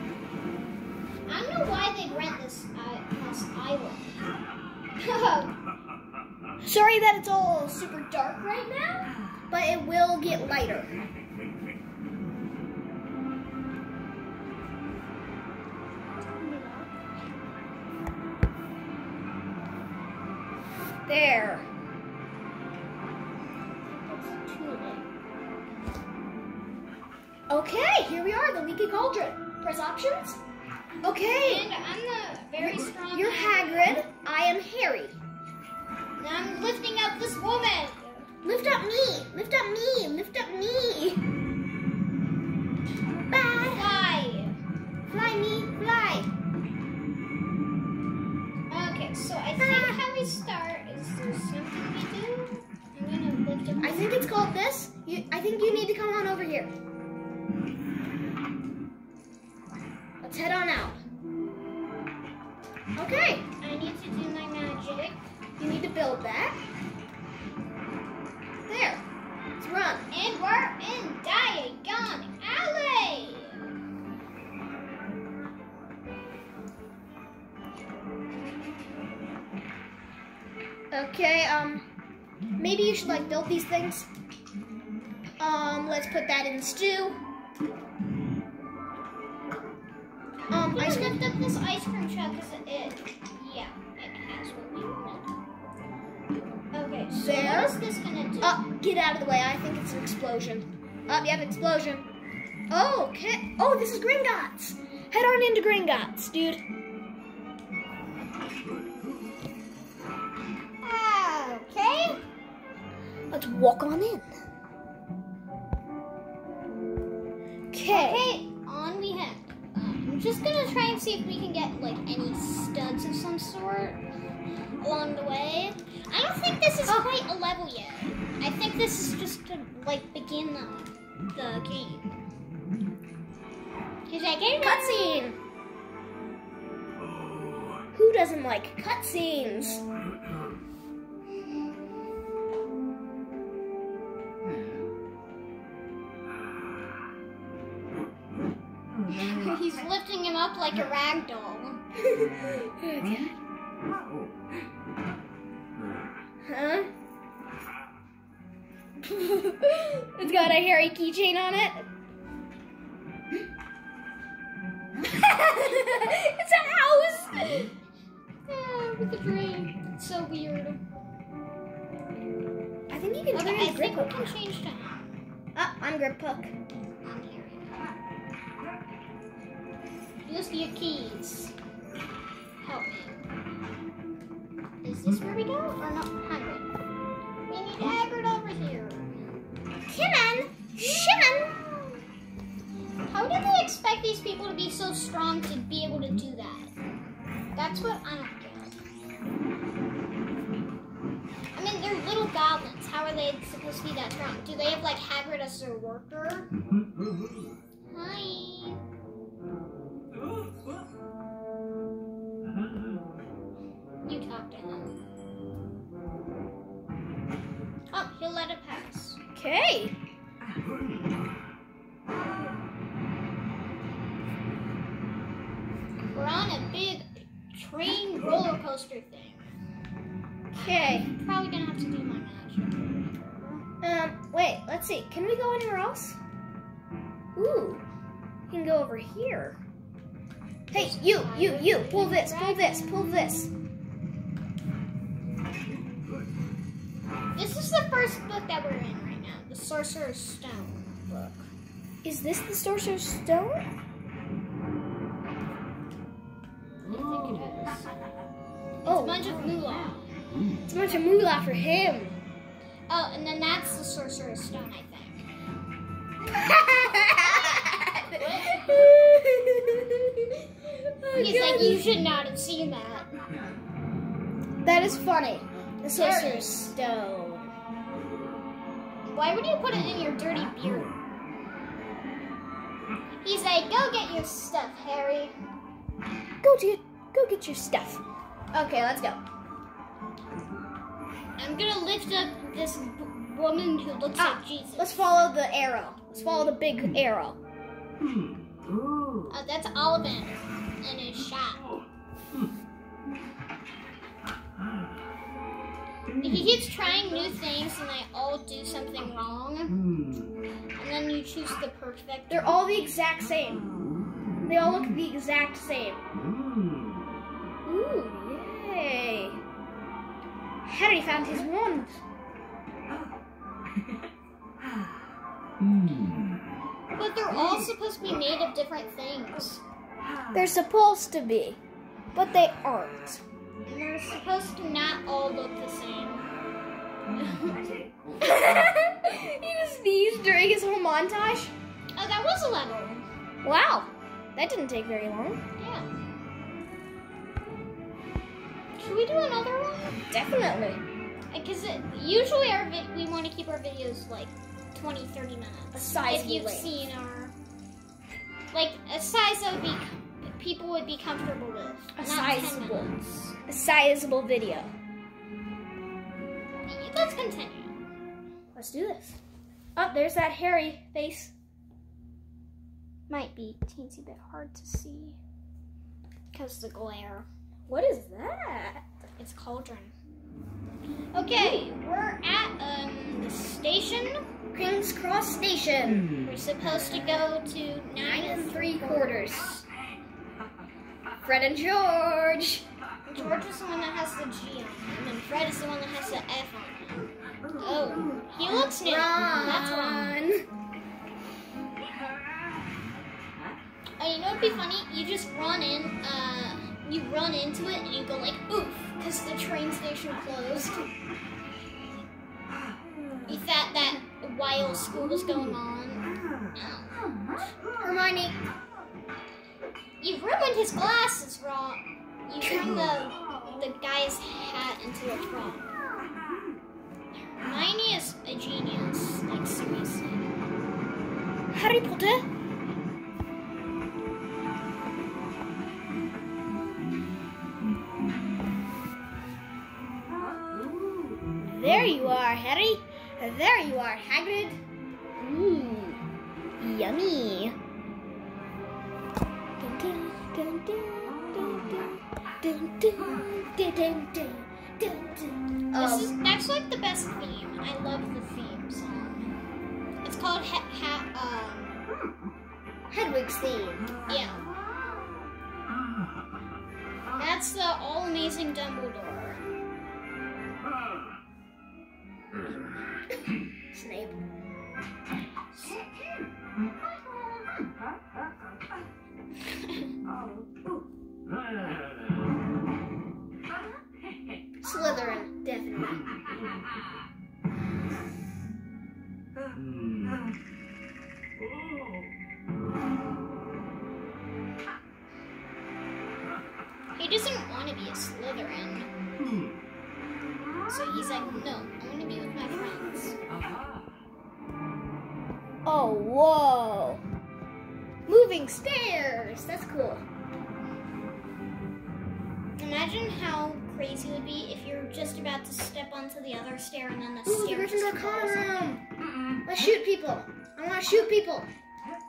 Sorry that it's all super dark right now, but it will get lighter. There. Okay, here we are, the leaky cauldron. Press options. Okay, and I'm the very strong you're Hagrid. I am Harry. I'm lifting up this woman. Lift up me! Lift up me! Lift up me! Bye! Fly. Fly me, fly! Okay, so I ah. think how we start is there something we do? I'm gonna lift up. I think it's called this. You, I think you need to come on over here. Let's head on out. Okay, I need to do my magic. You need to build that. There. Let's run. And we're in Diagon Alley! Okay, um, maybe you should like build these things. Um, let's put that in stew. Um, you cream. lift up this ice cream truck? Cause it, it, There. what is this gonna do? Oh, get out of the way. I think it's an explosion. Oh, yep, explosion. Oh, okay. Oh, this is Gringotts. Head on into Gringotts, dude. okay. Let's walk on in. Okay. Okay, on we head. Um, I'm just gonna try and see if we can get like any studs of some sort along the way. I don't think this is Oh. quite a level yet. I think this is just to like begin the, the game. Cause I get Cutscene. Who doesn't like cutscenes? He's lifting him up like a rag doll. Huh? a hairy keychain on it. it's a house. Ah, with a drain. It's so weird. I think you can I think Griphook can change to Ah, I'm Griphook. Use your keys. Help me. Is this where we go? Or no? Hagrid. We need Hagrid over here. Shimon! Shimon! How do they expect these people to be so strong to be able to do that? That's what I don't get. I mean, they're little goblins. How are they supposed to be that strong? Do they have like Hagrid as their worker? Hi. You talk to him. Oh, he'll let it pass. Okay. We're on a big train roller coaster thing. Okay. Probably gonna have to do my magic. Um, wait, let's see. Can we go anywhere else? Ooh. We can go over here. Hey, you, you, you, pull this, pull this, pull this. This is the first book that we're in right now, the Sorcerer's Stone book. Is this the Sorcerer's Stone? Oh, bunch of moolah. Mm. it's a bunch of moolah for him. Oh, and then that's the Sorcerer's Stone, I think. Oh, He's like, you should not have seen that. That is funny. The Sorcerer's. Stone. Why would you put it in your dirty beard? He's like, go get your stuff, Harry. Go get, go get your stuff. Okay, let's go. I'm gonna lift up this woman who looks Ah, like Jesus. Let's follow the arrow. Let's follow the big arrow. Uh, that's Ollivander and his shot. He keeps trying new things and they all do something wrong. And then you choose the perfect. They're all the exact same. They all look the exact same. Ooh, yay. Harry found his wand. Hmm. But they're all supposed to be made of different things. They're supposed to be, but they aren't. And they're supposed to not all look the same. he just sneezed during his whole montage. Oh, that was a level. Wow, that didn't take very long. Yeah. Should we do another one? Definitely. Because usually our vi- we want to keep our videos like 20, 30 minutes. A sizable if you've length. seen our like a size that would be people would be comfortable with. A sizable. A sizable video. Let's continue. Let's do this. Oh, there's that hairy face. Might be teensy bit hard to see because the glare. What is that? It's cauldron. Okay, we're at um the station. King's Cross Station. We're supposed to go to Nine and three quarters. Fred and George. George is the one that has the G on him, and Fred is the one that has the F on him. Oh, he looks new. That's wrong. Run. Oh, you know what'd be funny? You just run in, uh, you run into it and you go like, oof, because the train station closed. You thought that while school was going on. Hermione. You ruined his glasses, Ron. You turned the the guy's hat into a frog. Hermione is a genius, like seriously. Harry Potter. There you are, Hagrid. Mmm, yummy. This is that's like the best theme. I love the theme song. It's called he- ha- Hedwig's theme. Yeah. That's the all amazing Dumbledore. Snape. Slytherin, definitely. He doesn't want to be a Slytherin. So he's like, no, I want to be with my friends. Oh, whoa. Moving stairs. That's cool. Imagine how crazy it would be if you're just about to step onto the other stair and then the Ooh, the stair just Gryffindor common falls. room. Let's shoot people. I want to shoot people.